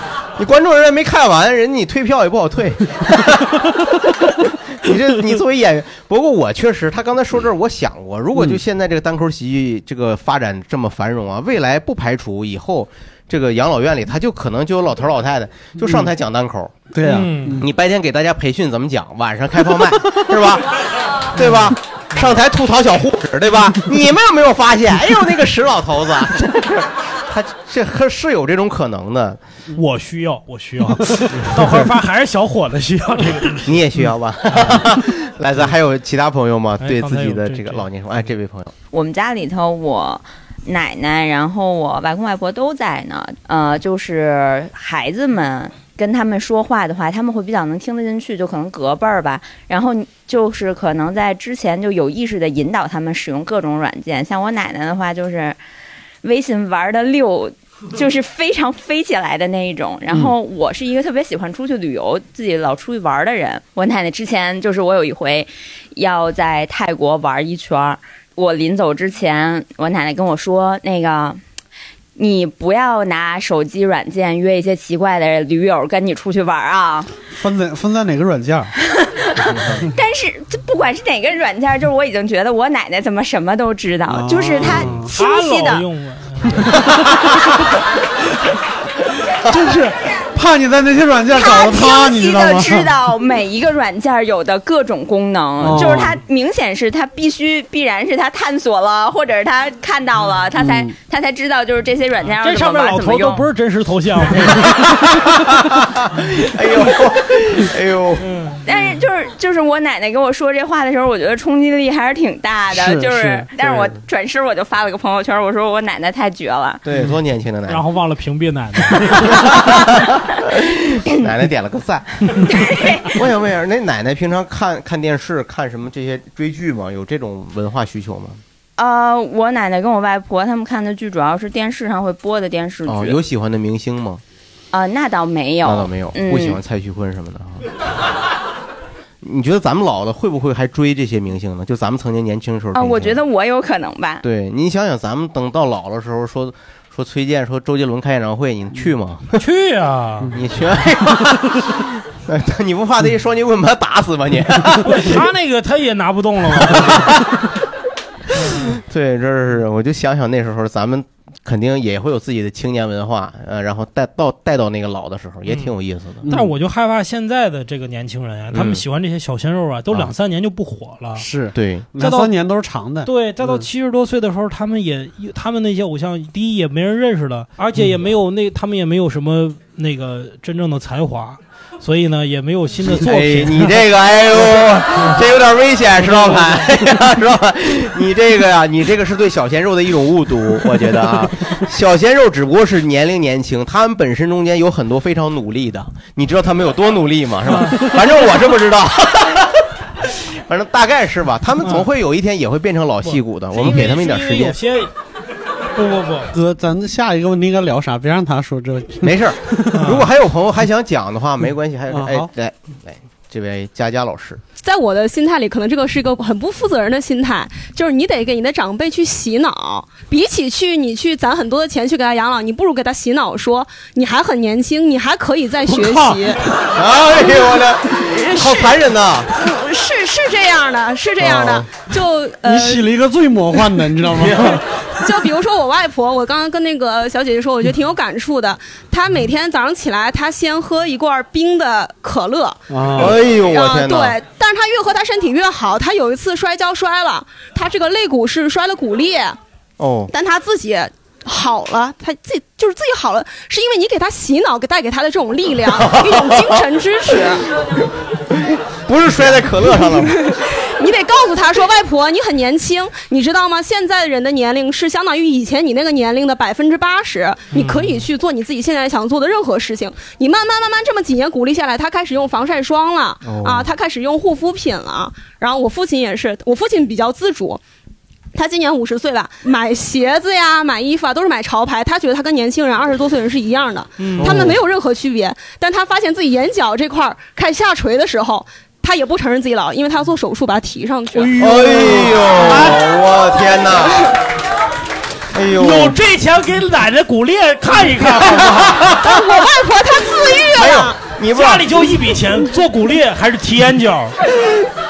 你观众人家没看完，人你退票也不好退。你这你作为演员，不过我确实，他刚才说这儿，我想过，如果就现在这个单口喜剧这个发展这么繁荣啊，未来不排除以后这个养老院里，他就可能就有老头老太太就上台讲单口。对呀、嗯你白天给大家培训怎么讲，晚上开放麦是吧？对吧？上台吐槽小护士，对吧？你们有没有发现？哎呦，那个石老头子，他这可是有这种可能的。我需要，我需要。到 后来发现还是小伙子需要这个。你也需要吧？来，咱还有其他朋友吗？哎对自己的这个老年生活，哎，这位朋友，我们家里头，我奶奶，然后我外公外婆都在呢。呃，就是孩子们跟他们说话的话，他们会比较能听得进去，就可能隔辈儿吧。然后就是可能在之前就有意识的引导他们使用各种软件，像我奶奶的话，就是微信玩的溜。就是非常飞起来的那一种，然后我是一个特别喜欢出去旅游、自己老出去玩的人。我奶奶之前就是我有一回要在泰国玩一圈儿，我临走之前，我奶奶跟我说，那个你不要拿手机软件约一些奇怪的驴友跟你出去玩啊。分在分在哪个软件？但是这不管是哪个软件，就是我已经觉得我奶奶怎么什么都知道，就是她清晰的。真是怕你在那些软件找他到他，你知道吗？清晰的知道每一个软件有的各种功能，哦就是他明显是他必须必然是他探索了，或者是他看到了，他才、他才知道就是这些软件要这怎么上面老头都。不是真实头像，哎呦，哎呦，但是就是就是我奶奶跟我说这话的时候，我觉得冲击力还是挺大的。是就是但是我转身我就发了个朋友圈，我说我奶奶太绝了。对，多年轻的奶奶，然后忘了屏蔽奶奶。奶奶点了个赞。我想问一下，那奶奶平常看看电视、看什么这些追剧吗？有这种文化需求吗？呃，我奶奶跟我外婆他们看的剧主要是电视上会播的电视剧。哦，有喜欢的明星吗？呃，那倒没有，那倒没有，嗯、不喜欢蔡徐坤什么的啊。你觉得咱们老了会不会还追这些明星呢？就咱们曾经年轻的时候啊、追我觉得我有可能吧。对你想想，咱们等到老的时候说说崔健说周杰伦开演唱会，你去吗？去呀、你去？哎 你不怕他一双截棍把他打死吗？你？他那个他也拿不动了吗？对，这是我就想想那时候咱们肯定也会有自己的青年文化，呃，然后带到带到那个老的时候也挺有意思的。但是我就害怕现在的这个年轻人啊，他们嗯喜欢这些小鲜肉啊，都两三年就不火了。是。对，再到两三年都是长的。对，再到嗯。七十多岁的时候，他们也他们那些偶像，第一也没人认识了，而且也没有那他们也没有什么那个真正的才华，所以呢也没有新的作哎，品。你这个，哎呦，这有点危险，石老板，哎呀，石老板，你这个呀，你这个是对小鲜肉的一种误读，我觉得啊，小鲜肉只不过是年龄年轻，他们本身中间有很多非常努力的，你知道他们有多努力吗？是吧？反正我是不知道。反正大概是吧，他们总会有一天也会变成老戏骨的，我们给他们一点时间。有些不不不，哥，咱下一个问题应该聊啥？别让他说这问 题。没事儿，如果还有朋友还想讲的话，没关系，还有哎来来，这位佳佳老师，在我的心态里，可能这个是一个很不负责任的心态，就是你得给你的长辈去洗脑，比起去你去攒很多的钱去给他养老，你不如给他洗脑说你还很年轻，你还可以再学习。哎呦我的，好残忍呐！是是这样的，是这样的哦，就呃你，洗了一个最魔幻的，你知道吗？就比如说我外婆，我刚刚跟那个小姐姐说，我觉得挺有感触的。她每天早上起来，她先喝一罐冰的可乐，啊，哎呦我啊，天哪！对，但是他越喝，他身体越好。他有一次摔跤摔了，他这个肋骨是摔了骨裂，哦，但他自己好了，他自己就是自己好了，是因为你给他洗脑，给带给他的这种力量，一种精神支持。不是摔在可乐上了吗？你得告诉他说：“外婆，你很年轻，你知道吗？现在人的年龄是相当于以前你那个年龄的百分之八十。你可以去做你自己现在想做的任何事情。你慢慢慢慢这么几年鼓励下来，他开始用防晒霜了、哦啊，他开始用护肤品了。然后我父亲也是，我父亲比较自主。”他今年五十岁了，买鞋子呀、买衣服啊，都是买潮牌。他觉得他跟年轻人二十多岁人是一样的，嗯他们没有任何区别。但他发现自己眼角这块儿开始下垂的时候，他也不承认自己老，因为他要做手术把他提上去。哎呦，我天哪！哎呦，有这钱给奶奶骨裂看一看，好不好？我外婆她自愈了，你家里就一笔钱，做骨裂还是提眼角？